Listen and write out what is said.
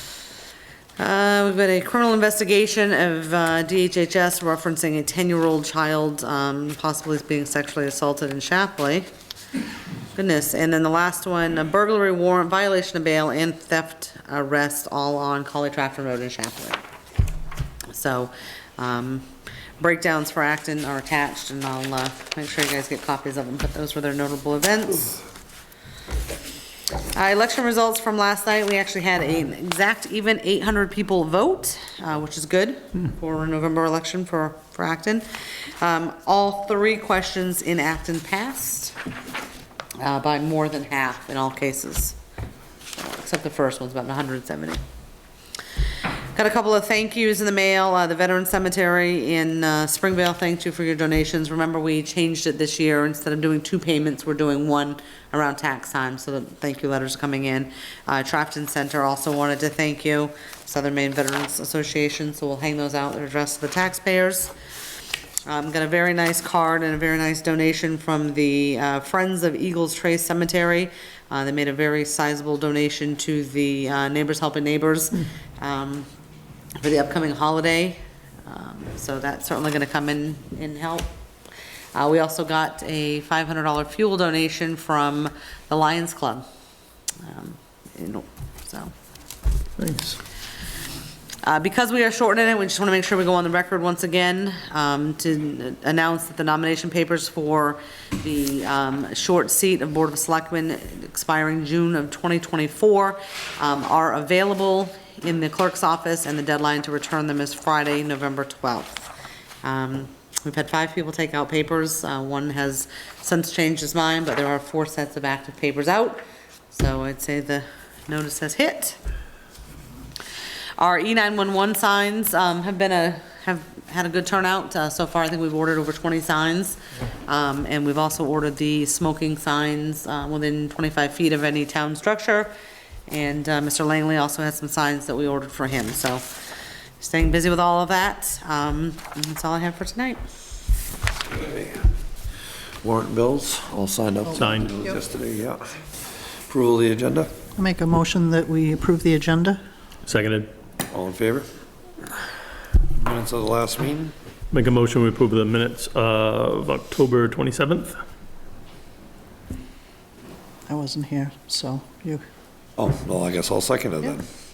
Uh, We've got a criminal investigation of uh, DHHS referencing a 10-year-old child um, possibly being sexually assaulted in Shapley. Goodness, and then the last one, a burglary warrant, violation of bail, and theft arrest, all on Collie Trafford Road in Shapley. So, um, breakdowns for Acton are attached, and I'll, uh, make sure you guys get copies of them, but those were their notable events. Uh, election results from last night, we actually had an exact even eight hundred people vote, uh, which is good for a November election for, for Acton. Um, all three questions in Acton passed, uh, by more than half in all cases. Except the first one's about hundred and seventy. Got a couple of thank yous in the mail. Uh, The Veteran Cemetery in uh, Springvale, thanked you for your donations. Remember, we changed it this year. Instead of doing two payments, we're doing one around tax time, so the thank you letters are coming in. Uh, Trafton Center also wanted to thank you, Southern Maine Veterans Association, so we'll hang those out. They're addressed to the taxpayers. Um, got a very nice card and a very nice donation from the uh, Friends of Eagles Trace Cemetery. Uh, they made a very sizable donation to the uh, Neighbors Helping Neighbors um, for the upcoming holiday. Um, so that's certainly going to come in and help. Uh, we also got a $500 fuel donation from the Lions Club. Um, in- so. Thanks. Uh, Because we are shortening it, we just want to make sure we go on the record once again um, to announce that the nomination papers for the um, short seat of Board of Selectmen expiring June of 2024 um, are available in the clerk's office, and the deadline to return them is Friday, November 12th. Um, We've had five people take out papers. Uh, One has since changed his mind, but there are four sets of active papers out, so I'd say the notice has hit. Our E E911 signs um, have been a, have had a good turnout uh, so far. I think we've ordered over 20 signs. Um, And we've also ordered the smoking signs uh, within 25 feet of any town structure. And uh, Mr. Langley also has some signs that we ordered for him, so staying busy with all of that. Um, and That's all I have for tonight. Warrant bills, all signed up. Signed. Yesterday, yeah. Approval of the agenda, Make a motion that we approve the agenda. Seconded. all in favor? Minutes of the last meeting, Make a motion, we approve the minutes of October 27th. I wasn't here, so you oh, well, I guess I'll second it then.